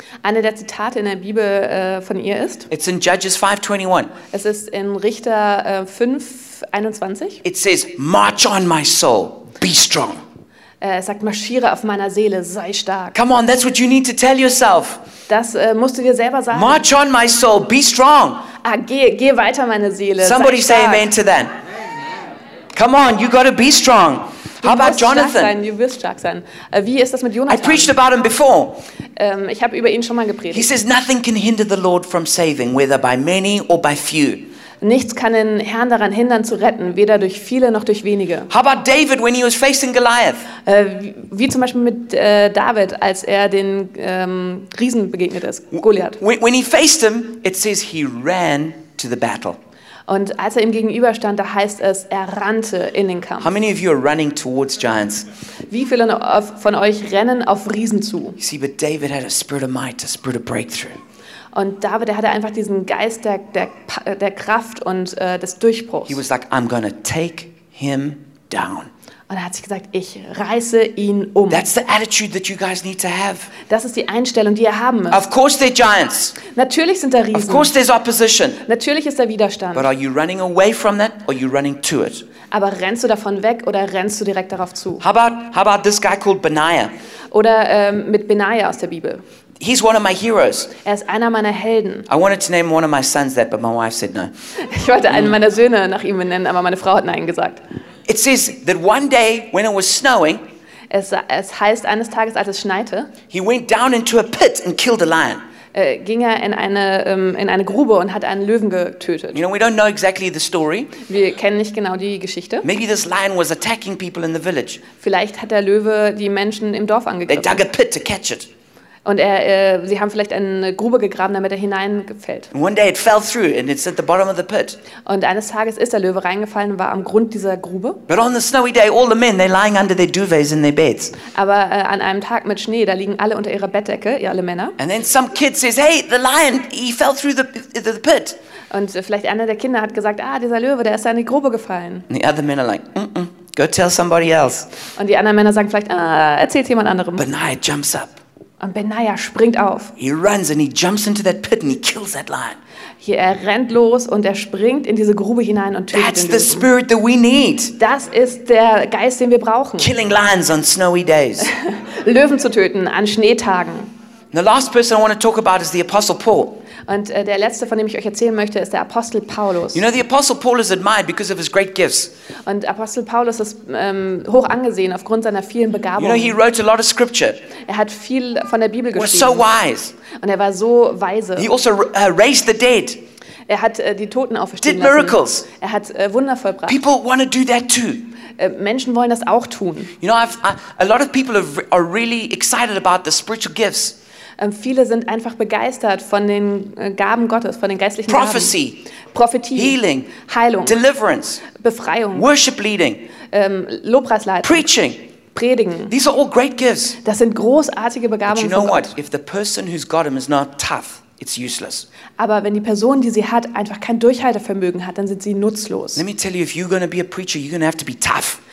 Eine der Zitate in der Bibel äh, von ihr ist, It's in Judges 5:21. Es ist in Richter äh, 5, 21. It says, "March on my soul, be strong." Äh, es sagt, marschiere auf meiner Seele, sei stark. Come on, that's what you need to tell yourself. Das äh, musst du dir selber sagen. March on my soul, be strong. Ah, geh, geh weiter, meine Seele. Somebody sei say stark. amen to that. Come on, you got to be strong. Du How about wirst Stark sein, Jonathan? du wirst stark sein. Äh, wie ist das mit I Jonathan? preached about him before. ähm, ich habe über ihn schon mal He gepredigt. says, Nothing can hinder the Lord from saving, whether by many or by few. Nichts kann den Herrn daran hindern zu retten, weder durch viele noch durch wenige. How about David when he was facing Goliath? Äh, wie, wie zum Beispiel mit äh, David, als er den ähm, Riesen begegnet ist, Goliath. When, when he faced him, it says he ran to the battle. Und als er ihm gegenüberstand, da heißt es, er rannte in den Kampf. How many of you are running towards giants? Wie viele von euch rennen auf Riesen You zu? see, but David had a spirit of might, a spirit of breakthrough. Und David, der hatte einfach diesen Geist der, der, Pa- der Kraft und äh, des Durchbruchs. He was like, I'm going to take him down. Und er hat sich gesagt, ich reiße ihn um. That's the attitude that you guys need to have. Das ist die Einstellung, die er haben muss. Of course, they're giants. Natürlich sind da Of Riesen. course, there's opposition. Natürlich ist da Widerstand. But are you running away from that or are you running to it? Aber rennst du davon weg oder rennst du direkt darauf zu? How about, how about this guy called Benaiah? Oder ähm, mit Benaja aus der Bibel. He's one of my heroes. Er ist einer meiner Helden. I wanted to name one of my sons that, but my wife said no. Ich wollte einen meiner Söhne nach ihm benennen, aber meine Frau hat Nein gesagt. It says that one day when it was snowing, Es, es heißt, eines Tages, als es schneite, he went down into a pit and killed a lion. äh, ging er in eine, ähm, in eine Grube und hat einen Löwen getötet. You know, we don't know exactly the story. Wir kennen nicht genau die Geschichte. Maybe this lion was attacking people in the village. Vielleicht hat der Löwe die Menschen im Dorf They angegriffen. dug a pit to catch it. Und er, äh, sie haben vielleicht eine Grube gegraben, damit er hineingefällt. And one day it fell through and it's at the bottom of the pit. Und eines Tages ist der Löwe reingefallen, war am Grund dieser Grube. But on the snowy day, all the men, they're lying under their duvets in their beds. Aber äh, an einem Tag mit Schnee, da liegen alle unter ihrer Bettdecke, ihr alle Männer. And then some kid says, hey, the lion, he fell through the, the pit. Und äh, vielleicht einer der Kinder hat gesagt, ah, dieser Löwe, der ist da in die Grube gefallen. And the other men are like, mm-mm, go tell somebody else. Und die anderen Männer sagen vielleicht, ah, erzählt jemand anderem. Benaiah jumps up. Und Benaya springt auf. He runs and he jumps into that pit and he kills that lion. Hier, er rennt los und er springt in diese Grube hinein und tötet That's den the Löwen. spirit that we need. Das ist der Geist, den wir brauchen. Killing lions on snowy days. Löwen zu töten an Schneetagen. And the last person I want to talk about is the Apostle Paul. Und äh, der letzte, von dem ich euch erzählen möchte, ist der Apostel Paulus. You know, the Apostle Paul is admired because of his great gifts. Und Apostel Paulus ist ähm, hoch angesehen aufgrund seiner vielen You know, he Begabungen. wrote a lot of scripture. Er hat viel von der Bibel He was so geschrieben. wise. Und er war so weise. He also uh, raised the dead. Er hat äh, die Toten auferstehen Did lassen. miracles. Er hat äh, Wunder vollbracht. People want to do that too. Äh, Menschen wollen das auch tun. You know, I've, I, a lot of people have, are really excited about the spiritual gifts. Ähm, viele sind einfach begeistert von den äh, Gaben Gottes, von den geistlichen Prophecy. Gaben. Prophetie, Healing. Heilung, Deliverance, Befreiung, worship leading, ähm, Lobpreisleitung, preaching. Predigen. These are all great gifts. Das sind großartige But you Begabungen know von Gott. what? If the person who's got them is not tough, it's useless. Aber wenn die Person, die sie hat, einfach kein Durchhaltevermögen hat, dann sind sie nutzlos. Let me tell you, if you're going to be a preacher, you're going to have to be tough.